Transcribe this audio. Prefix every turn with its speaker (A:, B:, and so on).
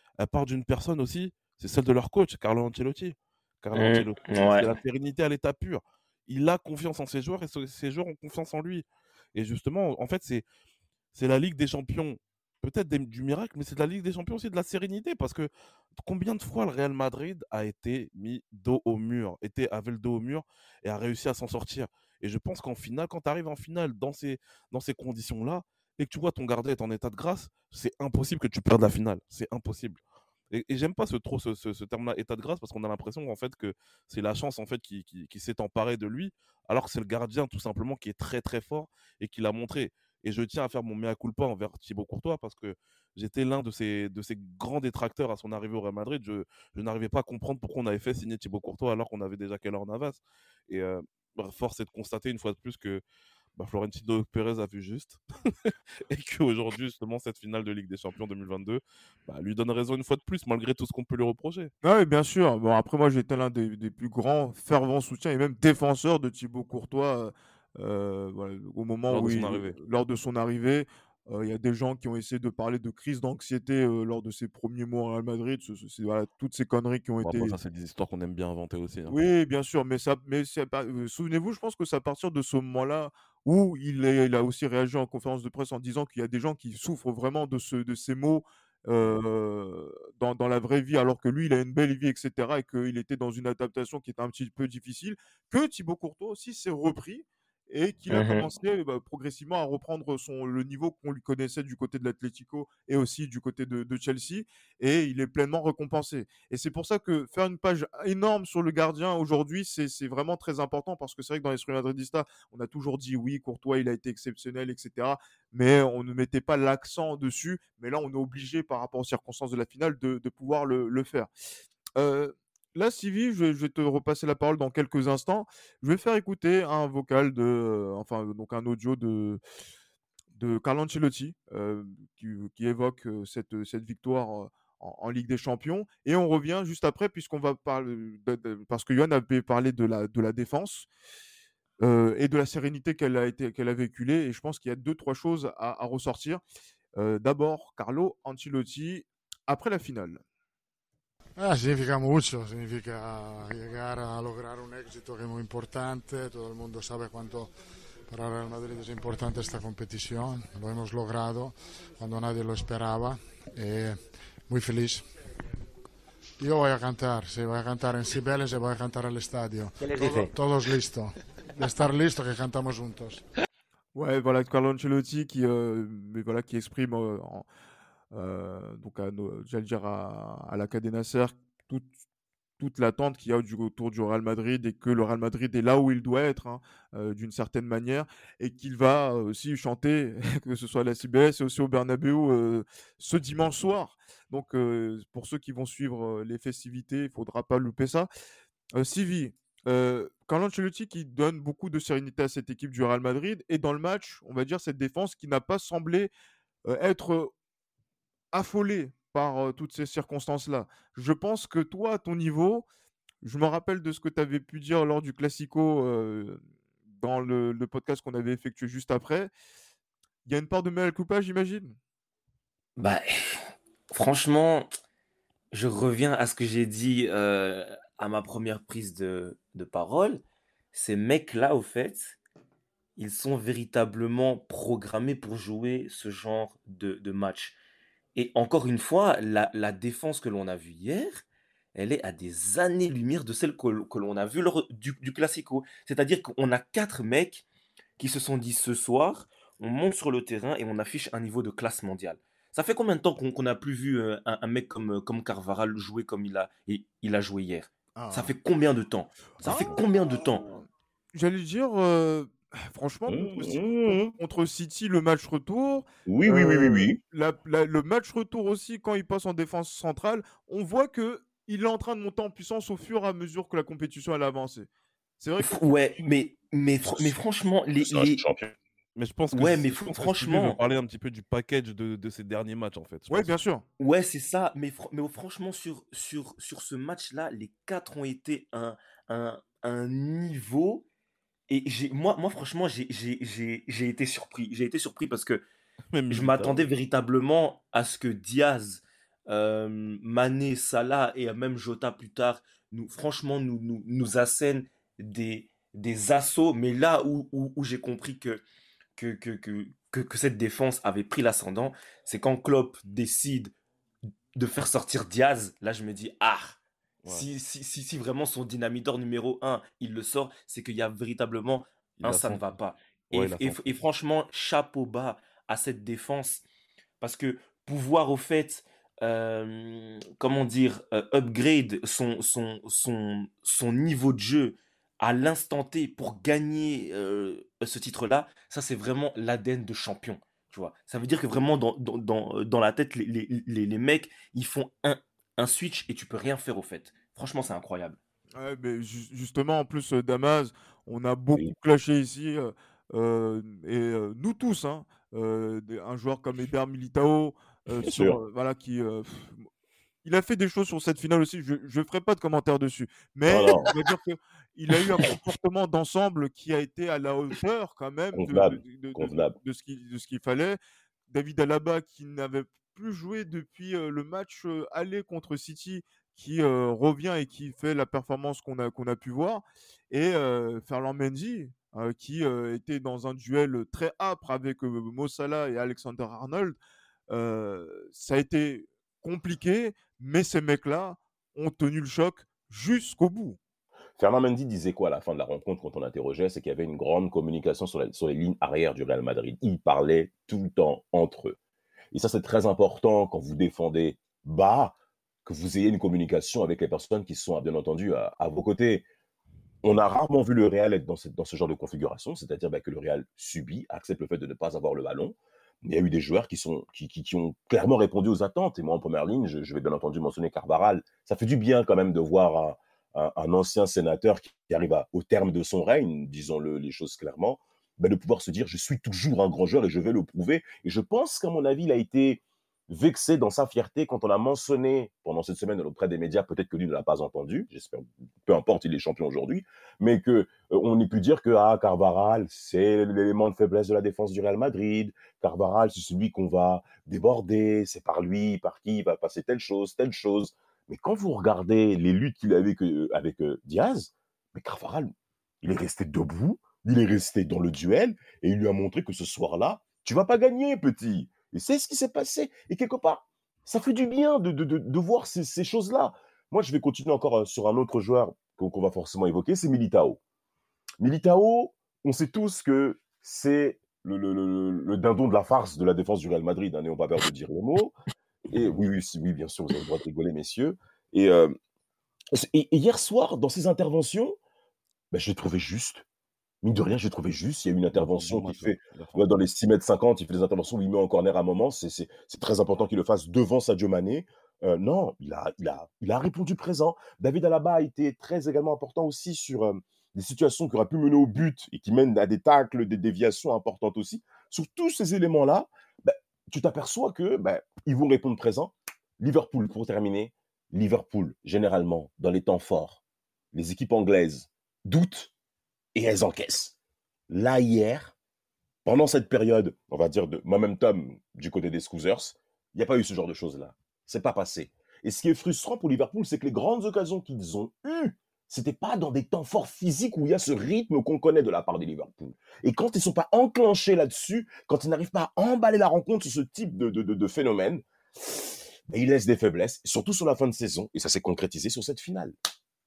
A: elle part d'une personne aussi, c'est celle de leur coach, Carlo Ancelotti. Carlo
B: Mmh,
A: Ancelotti,
B: ouais.
A: c'est la sérénité à l'état pur. Il a confiance en ses joueurs et ce- ses joueurs ont confiance en lui. Et justement, en fait, c'est c'est la Ligue des Champions, peut-être du miracle, mais c'est de la Ligue des Champions aussi de la sérénité, parce que combien de fois le Real Madrid a été mis dos au mur, était, avait le dos au mur et a réussi à s'en sortir? Et je pense qu'en finale, quand tu arrives en finale dans ces, dans ces conditions-là, et que tu vois ton gardien est en état de grâce, c'est impossible que tu perdes la finale. C'est impossible. Et, j'aime pas ce, trop ce, terme-là, état de grâce, parce qu'on a l'impression en fait que c'est la chance en fait qui, s'est emparée de lui, alors que c'est le gardien tout simplement qui est très très fort et qui l'a montré. Et je tiens à faire mon mea culpa envers Thibaut Courtois parce que j'étais l'un de ses, de grands détracteurs à son arrivée au Real Madrid. Je, n'arrivais pas à comprendre pourquoi on avait fait signer Thibaut Courtois alors qu'on avait déjà Keller Navas. Et euh, force est de constater une fois de plus que bah, Florentino Pérez a vu juste et qu'aujourd'hui, justement, cette finale de Ligue des Champions 2022 bah, lui donne raison une fois de plus, malgré tout ce qu'on peut lui reprocher.
C: Ah oui, bien sûr. Bon, après, moi, j'étais l'un des, plus grands fervents soutiens et même défenseurs de Thibaut Courtois euh, au moment où il, lors de son arrivée. Il y a des gens qui ont essayé de parler de crise d'anxiété lors de ses premiers mois au Real Madrid. Voilà, toutes ces conneries qui ont été.
A: ça, c'est des histoires qu'on aime bien inventer aussi. Hein.
C: Oui, bien sûr, mais ça, mais souvenez-vous, je pense que c'est à partir de ce moment-là où il, il, a aussi réagi en conférence de presse en disant qu'il y a des gens qui souffrent vraiment de, ce, de ces mots dans, dans, la vraie vie, alors que lui, il a une belle vie, etc., et qu'il était dans une adaptation qui était un petit peu difficile, que Thibaut Courtois aussi s'est repris et qu'il a mmh commencé bah, progressivement à reprendre son, le niveau qu'on lui connaissait du côté de l'Atlético et aussi du côté de, Chelsea, et il est pleinement récompensé. Et c'est pour ça que faire une page énorme sur le gardien aujourd'hui, c'est vraiment très important, parce que c'est vrai que dans l'esprit madridista, on a toujours dit oui, Courtois, il a été exceptionnel, etc., mais on ne mettait pas l'accent dessus, mais là, on est obligé, par rapport aux circonstances de la finale, de, pouvoir le, le faire. Euh, Là, Sylvie, je vais, te repasser la parole dans quelques instants. Je vais faire écouter un vocal de, euh, enfin, donc un audio de, Carlo Ancelotti euh, qui, évoque euh, cette, victoire en, Ligue des Champions. Et on revient juste après, puisqu'on va parler, parce que Johan avait parlé de la, défense. et de la sérénité qu'elle a été a véhiculée et je pense qu'il y a deux trois choses à ressortir d'abord Carlo Ancelotti après la finale
D: Ah, significa mucho, significa llegar a lograr un éxito que es muy importante. Todo el mundo sabe cuánto para Real Madrid es importante esta competición. Lo hemos logrado cuando nadie lo esperaba. Eh, muy feliz. Yo voy a cantar, sí, voy a cantar en Cibeles y voy a cantar al estadio. todos listos. De estar listo que cantamos juntos.
C: Ouais, voilà, Carlo Ancelotti qui, euh, voilà, qui exprime euh, Euh, donc à, j'allais dire à, la Cadena toute, toute l'attente qu'il y a autour du Real Madrid et que le Real Madrid est là où il doit être hein, euh, d'une certaine manière et qu'il va aussi chanter que ce soit à la CBS et aussi au Bernabeu euh, ce dimanche soir. Donc pour ceux qui vont suivre les festivités, il faudra pas louper ça. Sivi, euh, Carlo Ancelotti qui donne beaucoup de sérénité à cette équipe du Real Madrid et dans le match, on va dire cette défense qui n'a pas semblé être affolé par toutes ces circonstances-là. Je pense que toi, à ton niveau, je me rappelle de ce que tu avais pu dire lors du Classico dans le, podcast qu'on avait effectué juste après. Il y a une part de mal coupa, j'imagine?
B: Bah, franchement, je reviens à ce que j'ai dit à ma première prise de, parole. Ces mecs-là, au fait, ils sont véritablement programmés pour jouer ce genre de, de match. Et encore une fois, la, défense que l'on a vue hier, elle est à des années-lumière de celle que, l'on a vue du, du Classico. C'est-à-dire qu'on a quatre mecs qui se sont dit ce soir, on monte sur le terrain et on affiche un niveau de classe mondiale. Ça fait combien de temps qu'on n'a plus vu euh, un, mec comme, euh, comme Carvaral jouer comme il a, il a joué hier? Ça ah. fait combien de temps? Ça fait combien de temps?
C: J'allais dire, euh, Franchement, mmh, mmh, mmh. contre, City, le match retour.
E: Oui, oui, oui, oui, oui.
C: le match retour aussi, quand il passe en défense centrale, on voit que il est en train de monter en puissance au fur et à mesure que la compétition elle avance.
B: C'est vrai. Ouais, mais mais mais franchement, les,
A: Mais je pense que
B: ouais, mais franchement,
A: parler un petit peu du package de, de ces derniers matchs en fait.
C: Ouais, bien sûr.
B: Ouais, c'est ça. Mais, mais franchement, sur, sur, sur ce match-là, les quatre ont été un, un, un niveau et moi, moi, franchement, j'ai été surpris. J'ai été surpris parce que je m'attendais véritablement à ce que Diaz, euh, Mané, Salah et même Jota plus tard, nous, franchement, nous, nous, nous assènent des, des assauts. Mais là où, où, j'ai compris que que, que, que, que, cette défense avait pris l'ascendant, c'est quand Klopp décide de faire sortir Diaz. Là, je me dis, ah, si, si, si, vraiment son dynamiteur numéro 1, il le sort, c'est qu'il y a véritablement un ça ne va pas. Et, et, franchement, chapeau bas à cette défense parce que pouvoir au fait, euh, comment dire, euh, upgrade son, son, son, son niveau de jeu à l'instant T pour gagner euh, ce titre-là, ça c'est vraiment l'ADN de champion. Tu vois, ça veut dire que vraiment dans, dans, dans, dans la tête, les, les, les, les, mecs, ils font un, un switch et tu peux rien faire au fait. Franchement, c'est incroyable.
C: Ouais, mais ju- justement, en plus, euh, Damas, on a beaucoup clashé ici, euh, euh, et euh, nous tous, hein, euh, un joueur comme Eder Militao, sur, voilà, qui, pff, il a fait des choses sur cette finale aussi. Je ne ferai pas de commentaires dessus, mais dire que il a eu un comportement d'ensemble qui a été à la hauteur quand même de, de,
E: Convenable.
C: de- de- de-
E: Convenable.
C: de ce qu'il de ce qu'il fallait. David Alaba qui n'avait plus joué depuis le match aller contre City, qui revient et qui fait la performance qu'on a, qu'on a pu voir. Et Ferland Mendy, qui était dans un duel très âpre avec Mo Salah et Alexander Arnold. Ça a été compliqué, mais ces mecs-là ont tenu le choc jusqu'au bout.
E: Fernand Mendy disait quoi à la fin de la rencontre quand on l'interrogeait? C'est qu'il y avait une grande communication sur, la- sur les lignes arrière du Real Madrid. Ils parlaient tout le temps entre eux. Et ça, c'est très important quand vous défendez bas, que vous ayez une communication avec les personnes qui sont, bien entendu, à, vos côtés. On a rarement vu le Real être dans, ce genre de configuration, c'est-à-dire bah, que le Real subit, accepte le fait de ne pas avoir le ballon. Mais il y a eu des joueurs qui, ont clairement répondu aux attentes. Et moi, en première ligne, je, vais bien entendu mentionner Carvaral. Ça fait du bien quand même de voir un, ancien sénateur qui, arrive au terme de son règne, disons-le les choses clairement, bah, de pouvoir se dire je suis toujours un grand joueur et je vais le prouver. Et je pense qu'à mon avis, il a été vexé dans sa fierté quand on a mentionné pendant cette semaine auprès des médias, peut-être que lui ne l'a pas entendu, j'espère, peu importe, il est champion aujourd'hui, mais que euh, on ait pu dire que ah, Carvaral, c'est l'élément de faiblesse de la défense du Real Madrid, Carvaral, c'est celui qu'on va déborder, c'est par lui, par qui il va passer telle chose, telle chose. Mais quand vous regardez les luttes qu'il a avec, euh, euh, Diaz, mais Carvaral, il est resté debout, il est resté dans le duel, et il lui a montré que ce soir-là, tu vas pas gagner, petit. Et c'est ce qui s'est passé. Et quelque part, ça fait du bien de, de, de, voir ces, ces choses-là. Moi, je vais continuer encore euh, sur un autre joueur qu'on va forcément évoquer, c'est Militao. Militao, on sait tous que c'est le, le, le, le dindon de la farce de la défense du Real Madrid, hein, n'ayons pas peur de dire le mot. Et oui, oui, oui, bien sûr, vous avez le droit de rigoler, messieurs. Et, euh, hier soir, dans ses interventions, ben, je l'ai trouvé juste. Mine de rien, je l'ai trouvé juste. Il y a eu une intervention
A: Bon
E: qu'il
A: match,
E: fait ouais, dans les 6 mètres 50, il fait des interventions où il met en corner à un moment. C'est très important qu'il le fasse devant Sadio Mané. Euh, non, il a, il, a, il a répondu présent. David Alaba a été très également important aussi sur euh, des situations qui auraient pu mener au but et qui mènent à des tacles, des déviations importantes aussi. Sur tous ces éléments-là, ben, tu t'aperçois que ben, ils vont répondre présent. Liverpool, pour terminer, Liverpool, généralement, dans les temps forts, les équipes anglaises doutent et elles encaissent. Là, hier, pendant cette période, on va dire de momentum du côté des Scousers, il n'y a pas eu ce genre de choses-là. C'est pas passé. Et ce qui est frustrant pour Liverpool, c'est que les grandes occasions qu'ils ont eues, c'était pas dans des temps forts physiques où il y a ce rythme qu'on connaît de la part des Liverpool. Et quand ils sont pas enclenchés là-dessus, quand ils n'arrivent pas à emballer la rencontre sur ce type de, de, de, de phénomène, ben, ils laissent des faiblesses, surtout sur la fin de saison. Et ça s'est concrétisé sur cette finale.